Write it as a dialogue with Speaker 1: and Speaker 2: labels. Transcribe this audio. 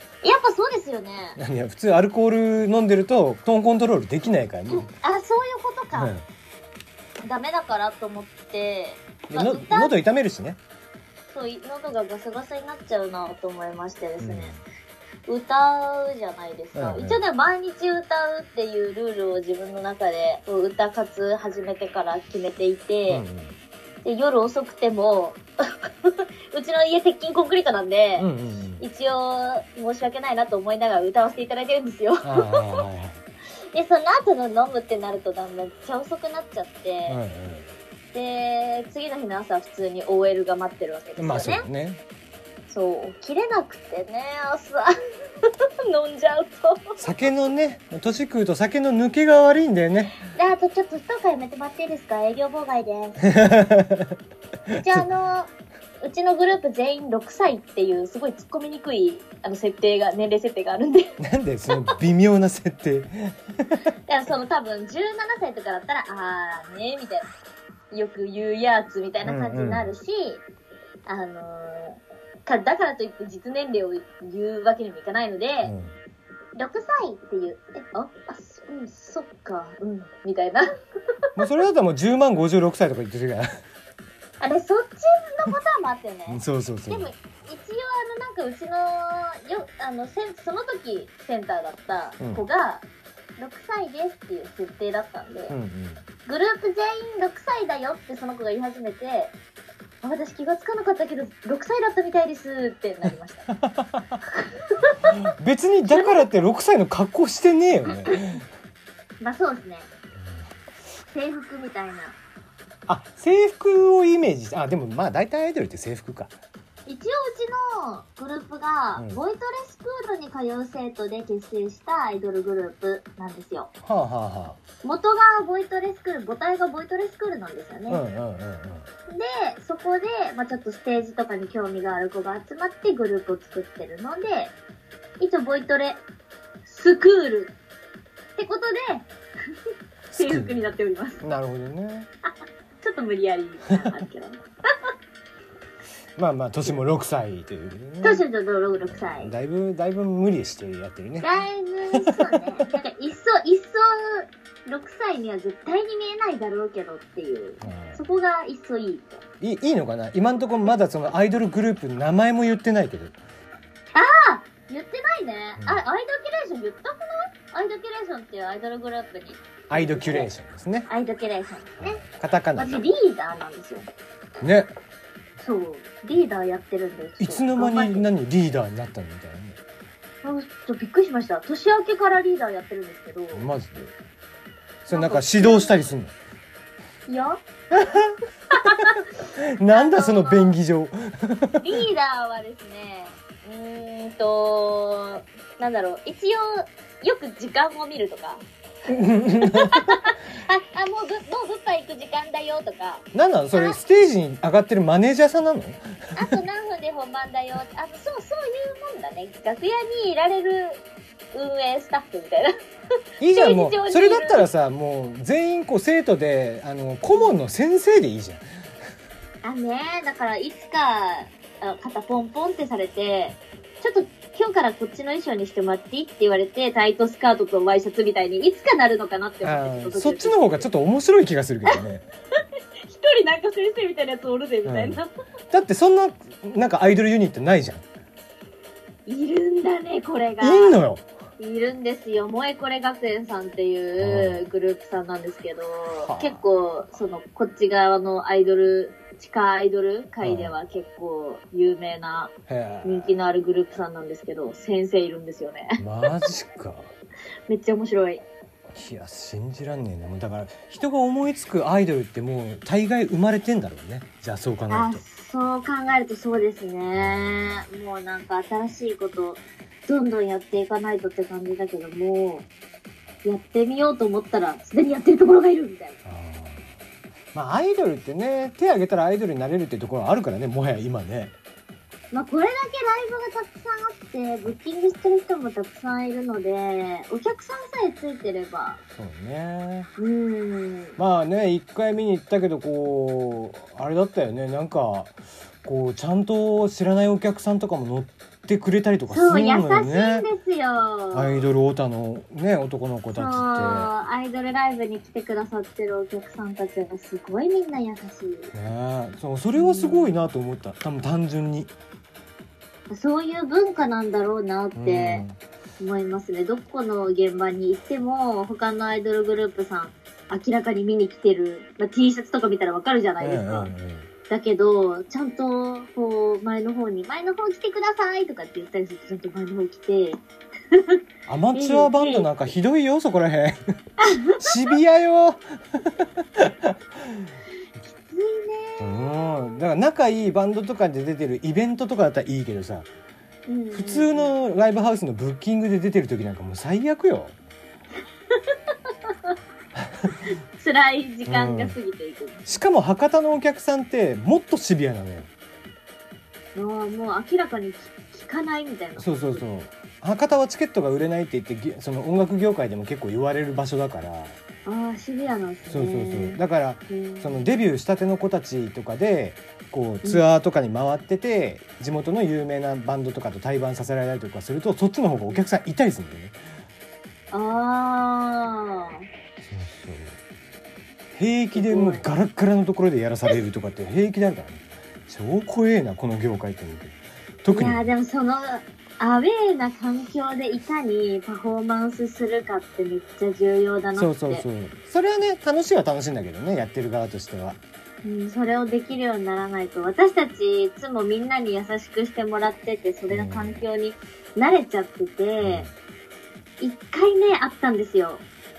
Speaker 1: ぱそうですよね。
Speaker 2: いや普通アルコール飲んでるとトーンコントロールできないからね、
Speaker 1: あ、そういうことか。
Speaker 2: う
Speaker 1: ダメだからと思って、
Speaker 2: ん、で
Speaker 1: まあ
Speaker 2: の
Speaker 1: 歌
Speaker 2: 喉痛めるしね
Speaker 1: そう、喉がガサガサになっちゃうなと思いましてですね。歌うじゃないですか。
Speaker 2: うんうん
Speaker 1: 一応ね、毎日歌うっていうルールを自分の中で、こう歌活始めてから決めていて、で夜遅くても、 うちの家鉄筋コンクリートなんで、
Speaker 2: うんうんうんうん
Speaker 1: 一応申し訳ないなと思いながら歌わせていただいてるんですよ。
Speaker 2: ああはいはい
Speaker 1: で、その後の飲むってなるとだんだんめっちゃ遅くなっちゃって、
Speaker 2: うん
Speaker 1: で、次の日の朝は普通に OL が待ってるわけで
Speaker 2: う
Speaker 1: す
Speaker 2: ん
Speaker 1: よね。
Speaker 2: まあそうだね
Speaker 1: そう、起きれなくてね、朝、 飲んじゃうと。
Speaker 2: 酒のね年食うと酒の抜けが悪いんだよね
Speaker 1: であとちょっとストーカーやめてもらっていいですか営業妨 害です。じゃあ、あの、うちのグループ全員6歳っていう、すごい突っ込みにくい、あの、設定が、年齢設定があるんで。
Speaker 2: なんでその微妙な設定
Speaker 1: だからその多分17歳とかだったら、あーね、みたいな。よく言うやつみたいな感じになるし、あのーか、だからといって実年齢を言うわけにもいかないので、
Speaker 2: うん
Speaker 1: 6歳っていう、え、あ、あ、そうん、そっか、うん、みたいな。
Speaker 2: もうそれだったらもう10万56歳とか言ってるか
Speaker 1: あれ、そっちのパターンもあったよね。
Speaker 2: らそうそうそ
Speaker 1: で
Speaker 2: う
Speaker 1: も一応あのなんかうちのよあのセンその時センターだった子が6歳ですっていう設定だったんで、
Speaker 2: うんうん
Speaker 1: グループ全員6歳だよってその子が言い始めてあ私気がつかなかったけど6歳だったみたいですってなり ました
Speaker 2: 別にだからって6歳の格好してねえよね
Speaker 1: まあそうですね制服みたいな
Speaker 2: あ制服をイメージしてあでもまあ大体アイドルって制服か
Speaker 1: 一応うちのグループが
Speaker 2: うん
Speaker 1: ボイトレスクールに通う生徒で結成したアイドルグループなんですよ
Speaker 2: はあは
Speaker 1: 元がボイトレスクール母体がボイトレスクールなんですよね、
Speaker 2: あはあうんうんうんうん
Speaker 1: で、そこで、まあ、ちょっとステージとかに興味がある子が集まってグループを作ってるので、一応ボイトレ、スクールってことで、制服になっております。
Speaker 2: なるほどね
Speaker 1: ちょっと無理やりなんですけど。
Speaker 2: まあまあ年も6歳ということ
Speaker 1: 当
Speaker 2: でね
Speaker 1: 初ちょっと6歳。
Speaker 2: だいぶだいぶ無理してやってるね
Speaker 1: だいぶ、そうね。なんか、一層、一層、6歳には絶対に見えないだろうけどっていう。
Speaker 2: うん
Speaker 1: そこが一層いいと。
Speaker 2: いいいのかな今のところまだそのアイドルグループの名前も言ってないけど
Speaker 1: 言ってないね。あ、アイドキュレーション言ったくないアイドキュレーションっていうアイドルグループに。
Speaker 2: アイドキュレーションですね
Speaker 1: アイドキュレーションですね。
Speaker 2: カタカナ
Speaker 1: 私
Speaker 2: で
Speaker 1: リーダーなんですよ。
Speaker 2: ね
Speaker 1: そう。リーダーやってるんです。
Speaker 2: いつの間に
Speaker 1: な
Speaker 2: 何リーダーになったのみたいなね
Speaker 1: ちょっとびっくりしました。年明けからリーダーやってるんですけど。
Speaker 2: マジでそれなんか指導したりすん
Speaker 1: いや、
Speaker 2: の なんだその便宜上
Speaker 1: リーダーはですね、 うーんと、なんだろう。一応、よく時間を見る とか。あ、あ、もうぶ、もう物販行く時間だよとか。
Speaker 2: なんなのそれステージに上がってるマネージャーさんなの
Speaker 1: あと何分で本番だよ。あの、そう、そういうもんだね。楽屋にいられる運営スタッフみたいな。
Speaker 2: いいじゃん
Speaker 1: ステー
Speaker 2: も
Speaker 1: ジ上にいる
Speaker 2: うそれだったらさもう全員こう生徒であの顧問の先生でいいじゃん
Speaker 1: あねえだからいつかあ肩ポンポンってされてちょっと今日からこっちの衣装にしてもらっていいって言われてタイトスカートとワイシャツみたいにいつかなるのかなって
Speaker 2: あ
Speaker 1: 思って
Speaker 2: ーそっちの方がちょっと面白い気がするけどね
Speaker 1: 一人なんか先生みたいなやつおるぜみたいな、
Speaker 2: だってそんななんかアイドルユニットないじゃん
Speaker 1: いるんだねこれが
Speaker 2: いいのよ
Speaker 1: いるんですよ萌えこれ学園さんっていうグループさんなんですけど
Speaker 2: あ
Speaker 1: 結構そのこっち側のアイドル地下アイドル界では結構有名な
Speaker 2: へ
Speaker 1: 人気のあるグループさんなんですけど先生いるんですよね
Speaker 2: えマジか
Speaker 1: めっちゃ面白い
Speaker 2: いや信じらんねえなもうだから人が思いつくアイドルってもう大概生まれてんだろうねじゃあそう考える
Speaker 1: あ
Speaker 2: と
Speaker 1: そう考えるとそうですねもうなんか新しいことどんどんやっていかないとって感じだけどもやってみようと思ったらすでにやってるところがいるみたいな
Speaker 2: あーまあアイドルってね手挙げたらアイドルになれるってところはあるからねもはや今ね
Speaker 1: まあこれだけライブがたくさんあってブッキングしてる人もたくさんいるのでお客さんさえついてれば
Speaker 2: そうね
Speaker 1: うーん
Speaker 2: まあね1回見に行ったけどこうあれだったよねなんかこうちゃんと知らないお客さんとかも乗ってくれたりとかする
Speaker 1: そ
Speaker 2: の
Speaker 1: う優しい
Speaker 2: よ
Speaker 1: ん
Speaker 2: ね
Speaker 1: ですよ
Speaker 2: アイドルオタのね男の子た
Speaker 1: そう
Speaker 2: ち
Speaker 1: アイドルライブに来てくださってるお客さんたちがすごいみんな優しい
Speaker 2: ってねそうそれはすごいなと思った多分単純に
Speaker 1: そういう文化なんだろうなって思いますね。どこの現場に行っても、他のアイドルグループさん、明らかに見に来てる。まあ、T シャツとか見たらわかるじゃないですか。
Speaker 2: うんうんうん
Speaker 1: だけど、ちゃんと、こう、前の方に、前の方来てくださいとかって言ったりすると、ちゃんと前の方来て、
Speaker 2: アマチュアバンドなんかひどいよそこら へんシビアよ
Speaker 1: ついね
Speaker 2: うんだから仲いいバンドとかで出てるイベントとかだったらいいけどさ
Speaker 1: うん
Speaker 2: 普通のライブハウスのブッキングで出てる時なんかもう最悪よ
Speaker 1: 辛い時間が過ぎていく。
Speaker 2: しかも博多のお客さんってもっとシビアなのよ
Speaker 1: もうもう明らかに聞かないみたいな。
Speaker 2: そうそうそう博多はチケットが売れないって言ってぎその音楽業界でも結構言われる場所だから
Speaker 1: ああ、シビアなんですね。
Speaker 2: そうそうそうだから
Speaker 1: うん
Speaker 2: そのデビューしたての子たちとかでこうツアーとかに回ってて地元の有名なバンドとかと対バンさせられたりとかするとそっちの方がお客さんいたりするんだよね。
Speaker 1: ああ。
Speaker 2: 平気でもうガラッガラのところでやらされるとかって平気だからね超怖えなこの業界って思うけど特
Speaker 1: い
Speaker 2: に
Speaker 1: やーでもそのアウェーな環境でいかにパフォーマンスするかってめっちゃ重要だなって
Speaker 2: そうそうそうそれはね楽しいは楽しいんだけどねやってる側としては
Speaker 1: うん、それをできるようにならないと私たちいつもみんなに優しくしてもらっててそれの環境に慣れちゃってて一、回ねあったんですよ